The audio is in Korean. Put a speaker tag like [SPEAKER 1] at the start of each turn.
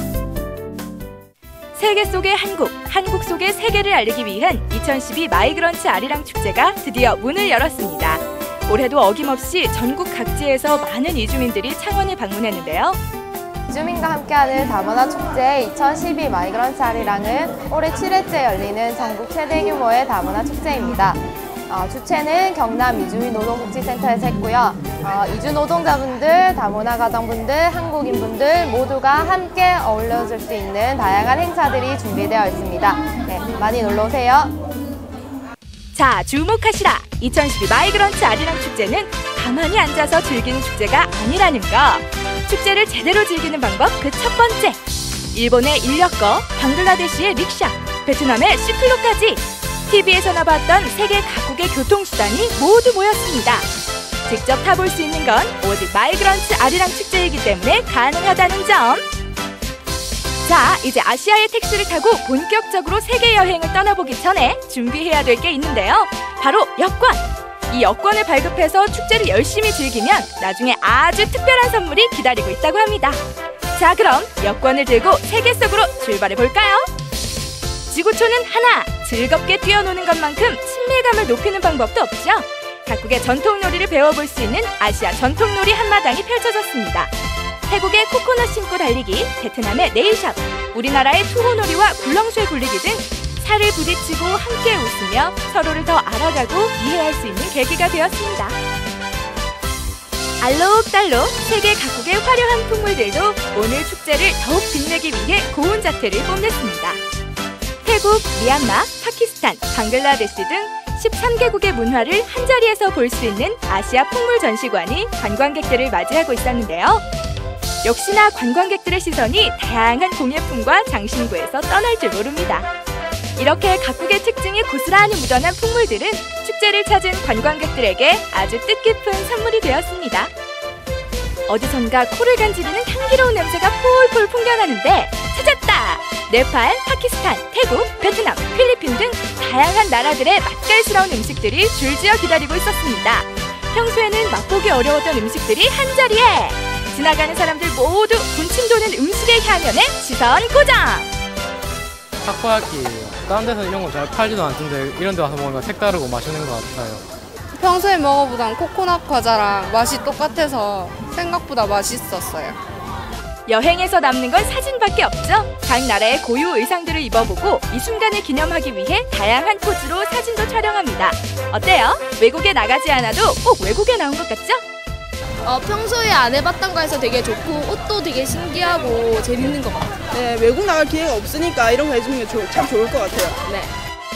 [SPEAKER 1] 세계 속의 한국, 한국 속의 세계를 알리기 위한 2012 마이그런츠 아리랑 축제가 드디어 문을 열었습니다. 올해도 어김없이 전국 각지에서 많은 이주민들이 창원을 방문했는데요.
[SPEAKER 2] 이주민과 함께하는 다문화 축제 2012 마이그런트 아리랑은 올해 7회째 열리는 전국 최대 규모의 다문화 축제입니다. 어, 주최는 경남 이주민 노동복지센터에서 했고요. 어, 이주 노동자분들, 다문화 가정분들, 한국인분들 모두가 함께 어울려줄 수 있는 다양한 행사들이 준비되어 있습니다. 네, 많이 놀러 오세요.
[SPEAKER 1] 자, 주목하시라! 2012 마이그런트 아리랑 축제는 가만히 앉아서 즐기는 축제가 아니라는 거. 축제를 제대로 즐기는 방법 그 첫 번째. 일본의 인력거, 방글라데시의 릭샤, 베트남의 시클로까지 TV에서나 봤던 세계 각국의 교통수단이 모두 모였습니다. 직접 타볼 수 있는 건 오직 마이그런트 아리랑 축제이기 때문에 가능하다는 점. 자, 이제 아시아의 택시를 타고 본격적으로 세계 여행을 떠나보기 전에 준비해야 될 게 있는데요. 바로 여권. 이 여권을 발급해서 축제를 열심히 즐기면 나중에 아주 특별한 선물이 기다리고 있다고 합니다. 자, 그럼 여권을 들고 세계 속으로 출발해 볼까요? 지구촌은 하나! 즐겁게 뛰어노는 것만큼 친밀감을 높이는 방법도 없죠? 각국의 전통 놀이를 배워볼 수 있는 아시아 전통 놀이 한마당이 펼쳐졌습니다. 태국의 코코넛 신고 달리기, 베트남의 네일샵, 우리나라의 투호놀이와 굴렁쇠 굴리기 등 살을 부딪히고 함께 웃으며 서로를 더 알아가고 이해할 수 있는 계기가 되었습니다. 알록달록 세계 각국의 화려한 풍물들도 오늘 축제를 더욱 빛내기 위해 고운 자태를 뽐냈습니다. 태국, 미얀마, 파키스탄, 방글라데시 등 13개국의 문화를 한자리에서 볼 수 있는 아시아 풍물 전시관이 관광객들을 맞이하고 있었는데요. 역시나 관광객들의 시선이 다양한 공예품과 장신구에서 떠날 줄 모릅니다. 이렇게 각국의 특징이 고스란히 묻어난 풍물들은 축제를 찾은 관광객들에게 아주 뜻깊은 선물이 되었습니다. 어디선가 코를 간지르는 향기로운 냄새가 폴폴 풍겨나는데 찾았다! 네팔, 파키스탄, 태국, 베트남, 필리핀 등 다양한 나라들의 맛깔스러운 음식들이 줄지어 기다리고 있었습니다. 평소에는 맛보기 어려웠던 음식들이 한 자리에 지나가는 사람들 모두 군침 도는 음식의 향연에 시선 고정!
[SPEAKER 3] 타코야끼예요. 다른 데서 이런 거잘 팔지도 않던데 이런 데 와서 먹으면 색다르고 맛있는 것 같아요.
[SPEAKER 4] 평소에 먹어보던 코코넛 과자랑 맛이 똑같아서 생각보다 맛있었어요.
[SPEAKER 1] 여행에서 남는 건 사진밖에 없죠. 각 나라의 고유 의상들을 입어보고 이 순간을 기념하기 위해 다양한 포즈로 사진도 촬영합니다. 어때요? 외국에 나가지 않아도 꼭 외국에 나온 것 같죠?
[SPEAKER 5] 어, 평소에 안 해봤던 거에서 되게 좋고 옷도 되게 신기하고 재밌는 것 같아요.
[SPEAKER 6] 네, 외국 나갈 기회가 없으니까 이런 거 해주는 게참 좋을 것 같아요.
[SPEAKER 5] 네.